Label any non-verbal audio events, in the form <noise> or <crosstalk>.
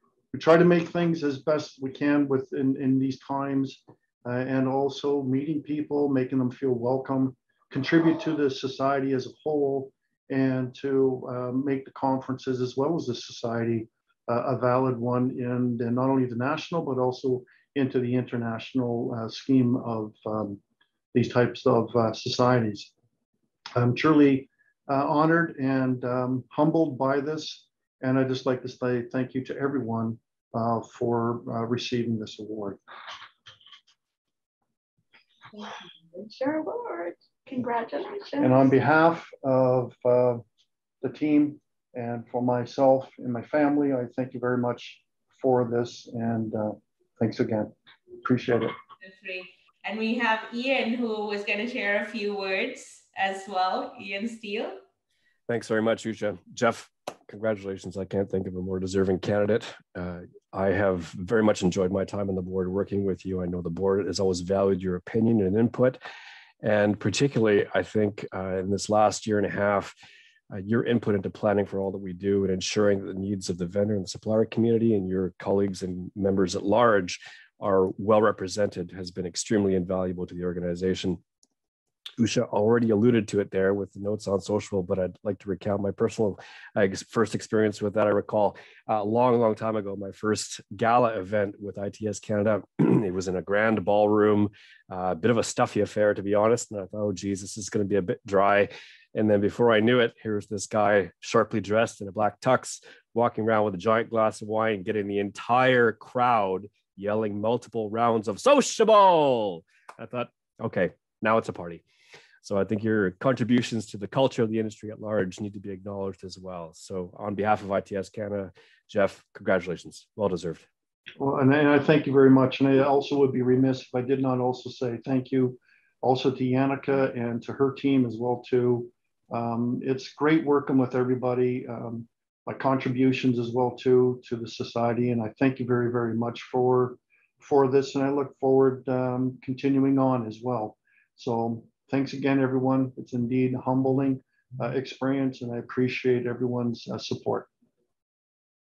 We try to make things as best we can with in, these times, uh, and also meeting people, making them feel welcome, contribute to the society as a whole, and to uh, make the conferences as well as the society a valid one in, in, not only the national but also into the international uh, scheme of um, these types of uh, societies. I'm truly uh, honored and um, humbled by this, and I'd just like to say thank you to everyone uh, for receiving this award. You. Your award. Congratulations. And on behalf of uh, the team and for myself and my family, I thank you very much for this. And uh, thanks again. Appreciate it. And we have Ian who was going to share a few words as well. Ian Steele. Thanks very much, Usha. Jeff, congratulations. I can't think of a more deserving candidate. Uh, I have very much enjoyed my time on the board working with you. I know the board has always valued your opinion and input. And particularly, I think uh, in this last year and a half, uh, your input into planning for all that we do and ensuring that the needs of the vendor and the supplier community and your colleagues and members at large are well represented has been extremely invaluable to the organization. Usha already alluded to it there with the notes on social, but I'd like to recount my personal uh, first experience with that. I recall a uh, long, long time ago, my first gala event with ITS Canada. <clears throat> it was in a grand ballroom, a uh, bit of a stuffy affair, to be honest. And I thought, oh, geez, this is going to be a bit dry. And then before I knew it, here's this guy sharply dressed in a black tux, walking around with a giant glass of wine, getting the entire crowd yelling multiple rounds of sociable. I thought, okay, now it's a party. So I think your contributions to the culture of the industry at large need to be acknowledged as well. So on behalf of ITS Canada, Jeff, congratulations, well deserved. Well, and, and I thank you very much. And I also would be remiss if I did not also say thank you also to Yannicka and to her team as well too. Um, it's great working with everybody. Um, my contributions as well too to the society, and I thank you very very much for for this, and I look forward um, continuing on as well. So thanks again, everyone. It's indeed a humbling uh, experience, and I appreciate everyone's uh, support.